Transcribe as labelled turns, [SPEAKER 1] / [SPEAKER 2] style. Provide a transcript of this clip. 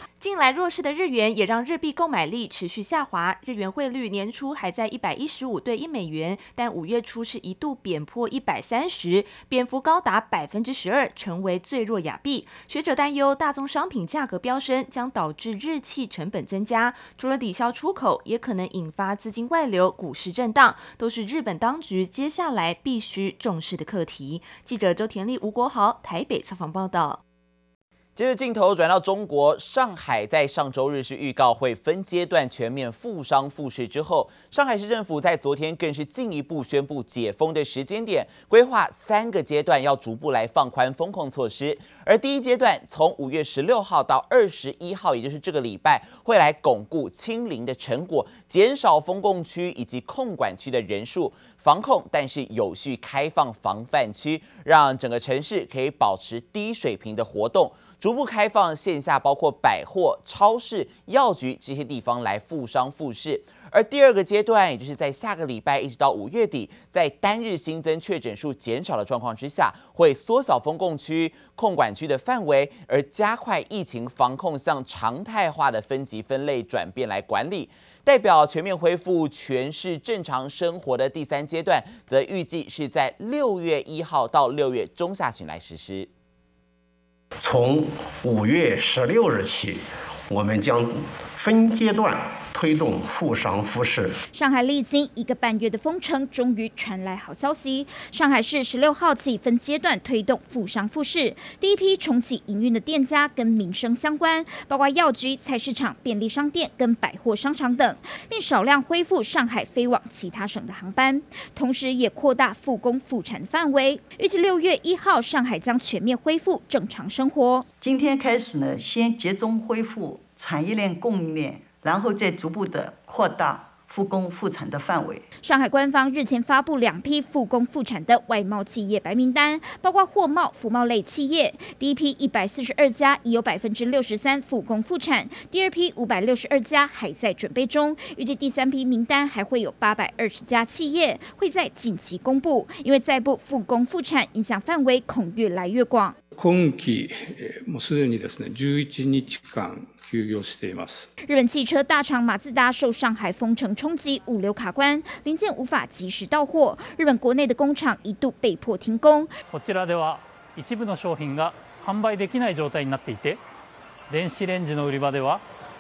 [SPEAKER 1] 近来弱势的日元也让日币购买力持续下滑，日元汇率年初还在一百一十五兑一美元，但五月初是一度贬破一百三十，贬幅高达百分之十二，成为最弱亚币。学者担忧大宗商品价格飙升将导致日企成本增加，除了抵消出口，也可能引发资金外流、股市震荡，都是日本当局接下来必须重视的课题。记者周田丽、吴国豪台北采访报道。
[SPEAKER 2] 接着镜头转到中国上海，在上周日是预告会分阶段全面复商复市之后，上海市政府在昨天更是进一步宣布解封的时间点，规划三个阶段要逐步来放宽风控措施。而第一阶段从五月十六号到二十一号，也就是这个礼拜，会来巩固清零的成果，减少封控区以及控管区的人数，防控，但是有序开放防范区，让整个城市可以保持低水平的活动。逐步开放线下，包括百货、超市、药局这些地方来复商复市。而第二个阶段，也就是在下个礼拜一直到五月底，在单日新增确诊数减少的状况之下，会缩小封控区、控管区的范围，而加快疫情防控向常态化的分级分类转变来管理。代表全面恢复全市正常生活的第三阶段，则预计是在六月一号到六月中下旬来实施。
[SPEAKER 3] 从五月十六日起，我们将分阶段。推动复商复市。
[SPEAKER 4] 上海历经一个半月的封城，终于传来好消息。上海市十六号起分阶段推动复商复市，第一批重启营运的店家跟民生相关，包括药局、菜市场、便利商店跟百货商场等，并少量恢复上海飞往其他省的航班，同时也扩大复工复产范围。预计六月一号，上海将全面恢复正常生活。
[SPEAKER 5] 今天开始呢，先集中恢复产业链供应链，然后再逐步的扩大。复工复产的范围。
[SPEAKER 4] 上海官方日前发布两批复工复产的外贸企业白名单，包括货贸、服贸类企业。第一批一百四十二家已有百分之六十三复工复产，第二批五百六十二家还在准备中。预计第三批名单还会有八百二十家企业会在近期公布，因为再不复工复产，影响范围恐越来越广。
[SPEAKER 6] 今期もうすでにですね、十一日間。休业しています。
[SPEAKER 4] 日本汽车大厂马自达受上海封城冲击，物流卡关，零件无法及时到货。日本国内的工厂一度被迫停工。
[SPEAKER 7] こちらでは一部の商品が贩売できない状态になっていて、电子レンジの売り场では。